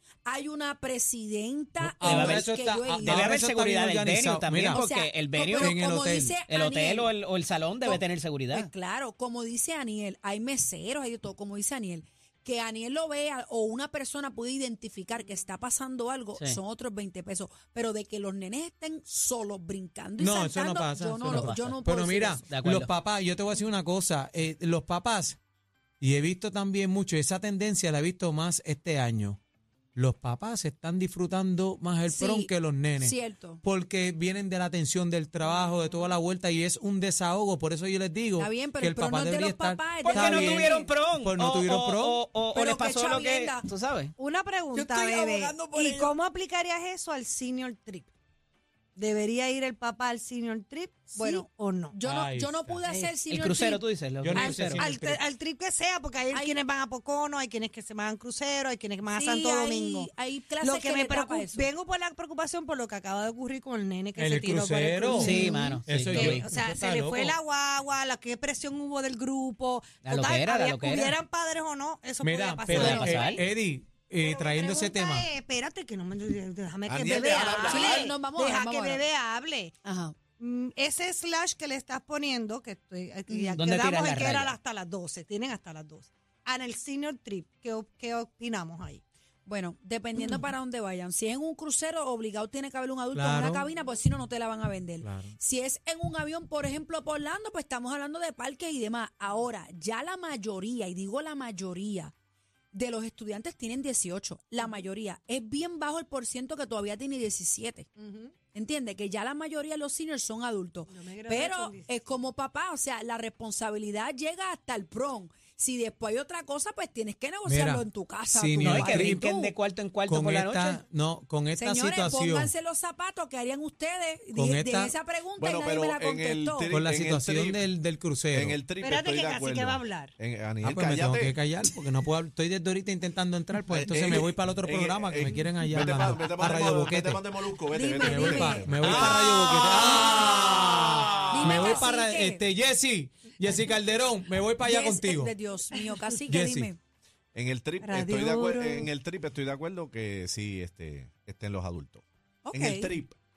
hay una presidenta No, en ahora los eso que está- yo he Debe Debe ido. ahora haber eso está seguridad bien del venue organizado. también, Mira. porque O sea, el no, venue, pero en el como hotel. dice el hotel Aniel, o el, o el salón debe Co- tener Pues seguridad. claro, como dice Aniel, hay meseros, hay de todo, como dice Aniel. Que Aniel lo vea o una persona puede identificar que está pasando algo, Sí. son otros 20 pesos. Pero de que los nenes estén solos brincando y No, eso saltando, no pasa. yo eso no, no lo- pasa. yo no puedo Pero decir mira, eso. De acuerdo. los papás, yo te voy a decir una cosa, eh, los papás, y he visto también mucho, esa tendencia la he visto más este año. Los papás están disfrutando más el Sí, prom que los nenes. Cierto. Porque vienen de la atención del trabajo, de toda la vuelta, y es un desahogo. Por eso yo les digo Está bien, pero que el el prom no papá es de debería los estar. papás, es de Porque Está no bien. tuvieron prom. Pues no o- tuvieron o- prom. O, o- o Pero les qué pasó lo que. chavienda. Tú sabes. Una pregunta, Yo estoy bebé. abogando por ¿Y ello. cómo aplicarías eso al senior trip? ¿Debería ir el papá al senior trip? ¿Sí Bueno, o no? Yo no, Ahí yo no está. pude hacer El senior crucero, trip. tú dices. los Yo no cruceros. hice senior Al, trip. al trip que sea, porque hay, Hay- quienes van a Pocono, hay quienes que se van a crucero, hay quienes que van a Sí, Santo hay- Domingo. Hay clases Lo que, me le tapa preocupa, eso. vengo por la preocupación por lo que acaba de ocurrir con el nene que En se el tiró crucero. por el crucero. Sí, mano. Eso sí, yo yo Que, vi. vi. o sea, Eso se está le loco. fue la guagua, la qué presión hubo del grupo. La loquera, la había- loquera. Hubieran padres o no, eso Mira, podía pero, Puede pasar. eh, pasar. Eddie, eh, Pero mi trayendo ese pregunta tema. es, espérate, que no me. Déjame que Daniel, bebé déjala hable. hablar. Sí, nos vamos Deja ahora, vamos que ahora. bebé hable. Ajá. Mm, Ese slash que le estás poniendo, que estoy. eh, que ya Mm, ¿Dónde tiras quedamos la en que era raya? hasta las 12. Tienen hasta las 12. En el senior trip, ¿qué, op- qué opinamos ahí? Bueno, dependiendo para dónde vayan. Si es en un crucero, obligado tiene que haber un adulto en Claro. una cabina, pues si no, no te la van a vender. Claro. Si es en un avión, por ejemplo, por Orlando, pues estamos hablando de parques y demás. Ahora, ya la mayoría, y digo la mayoría, de los estudiantes tienen 18. La mayoría. Es bien bajo el porciento que todavía tiene 17. Ujú. ¿Entiendes? Que ya la mayoría de los seniors son adultos. Yo me gradué Pero con 16. es como papá, o sea, la responsabilidad llega hasta el prom. Si después hay otra cosa, pues tienes que negociarlo Mira, en tu casa. si tú ni No, lo y que haces escriben tú. brinquen de cuarto en cuarto Con por la esta, noche. no, con esta Señores, situación, pónganse los zapatos que harían ustedes. Con Dije- esta- dejé esa pregunta Bueno, y nadie me la pero en el contestó. tri- con la en el situación trip, del, del crucero. En el trip Espérate estoy que de casi acuerdo. que va a hablar. En, Ah, Aniel, pues me tengo cállate. que callar porque no puedo hablar. Estoy desde ahorita intentando entrar, pues entonces Eh, me eh, voy para el otro eh, programa que eh, me quieren allá Vete pa- hablando, vete pa- a Radio vete Boquete. pa- de Molusco, vete, Dime, vete, Me vete. voy dime. para me voy pa Radio Boquete. Ah. ¡Ah! Dime, me voy para cacique. este Jessy, Jessy Calderón, me voy para allá Yes, contigo. De eh, Dios mío, casi que Jessy. dime. En el trip Radio estoy de acuerdo, Oro. en el trip estoy de acuerdo que sí este estén los adultos. Ok, En el trip,